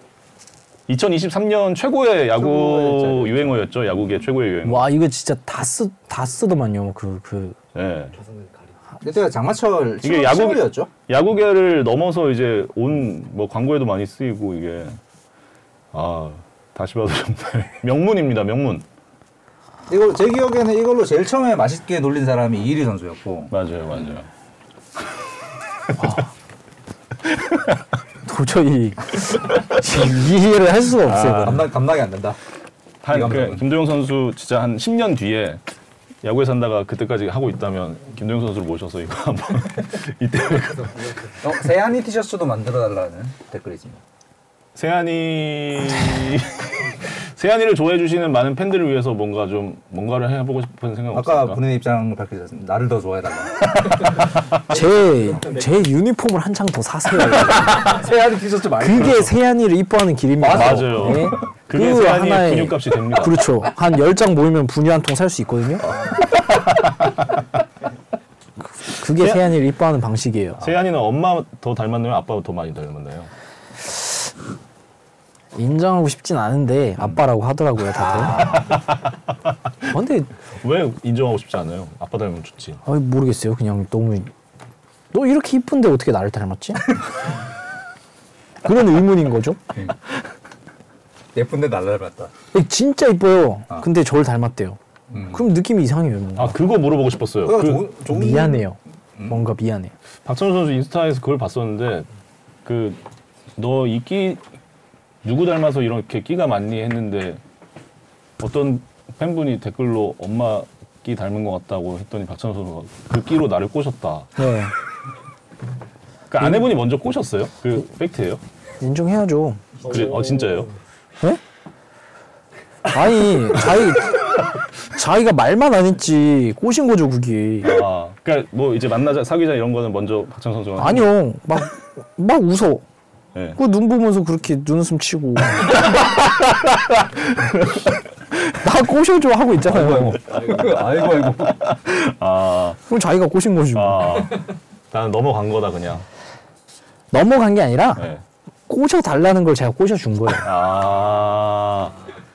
2023년 최고의 야구 최고의 유행어였죠. 야구계 최고의 유행어. 와 이거 진짜 다쓰다 쓰더만요. 그 그. 예. 자성을 가리. 그때가 장마철 이게 7월, 야구- 7월이었죠? 야구계를 넘어서 이제 온 뭐 광고에도 많이 쓰이고 이게 아 다시 봐도 정말 명문입니다. 명문. 이거 제 기억에는 이걸로 제일 처음에 맛있게 놀린 사람이 이일이 선수였고 맞아요, 맞아요. 도저히 이해를 할 수가 아, 없어요. 그거는. 감당, 감당이 안 된다. 한 이감독은. 그, 김도영 선수 진짜 한 10년 뒤에 야구에 산다가 그때까지 하고 있다면 김도영 선수를 모셔서 이거 한번 이때 어, 세안이 티셔츠도 만들어 달라는 댓글이 있습니다. 세안이 세안이를 좋아해 주시는 많은 팬들을 위해서 뭔가 좀 뭔가를 해보고 싶은 생각 아까 없을까? 본인의 입장을 밝히셨습니다. 나를 더 좋아해달라. 제, 제 유니폼을 한 장 더 사세요. 세안이 티셔츠 많이 그게 세안이를 이뻐하는 길입니다. 맞아요. 네. 그게 그 세안이의 하나에- 근육값이 됩니다. 그렇죠. 한 10장 모이면 분유 한 통 살 수 있거든요. 그- 그게 네. 세안이를 이뻐하는 방식이에요. 세안이는 엄마 더 닮았나요? 아빠 더 많이 닮았나요? 인정하고 싶진 않은데 아빠라고 하더라고요, 다들. 아. 어, 근데 왜 인정하고 싶지 않아요? 아빠 닮으면 좋지. 아, 모르겠어요. 그냥 너무 너 이렇게 이쁜데 어떻게 나를 닮았지? 그런 의문인 거죠. 예쁜데 날 닮았다. 진짜 이뻐요. 근데 저를 닮았대요. 그럼 느낌이 이상해요. 뭔가. 아 그거 물어보고 싶었어요. 그러니까 그 좋은, 좋은 미안해요. 뭔가 미안해. 박찬호 선수 인스타에서 그걸 봤었는데 그 너 이 끼 누구 닮아서 이렇게 끼가 많니 했는데 어떤 팬분이 댓글로 엄마 끼 닮은 것 같다고 했더니 박찬호 선수가 그 끼로 나를 꼬셨다. 네. 그 아내분이 먼저 꼬셨어요? 그 팩트예요? 인정해야죠. 그래, 어 진짜예요? 네? 아니 자기 자기가 말만 안 했지 꼬신 거죠 그게. 아, 그러니까 뭐 이제 만나자 사귀자 이런 거는 먼저 박찬호 선수가 아니요 막 막 웃어. 네. 그 눈 보면서 그렇게 눈웃음 치고 나 꼬셔줘 하고 있잖아요. 아이고 아이고. 아, 그럼 자기가 꼬신 뭐. 거죠. 아, 나는 넘어간 거다 그냥. 넘어간 게 아니라 네. 꼬셔 달라는 걸 제가 꼬셔 준 거예요. 아.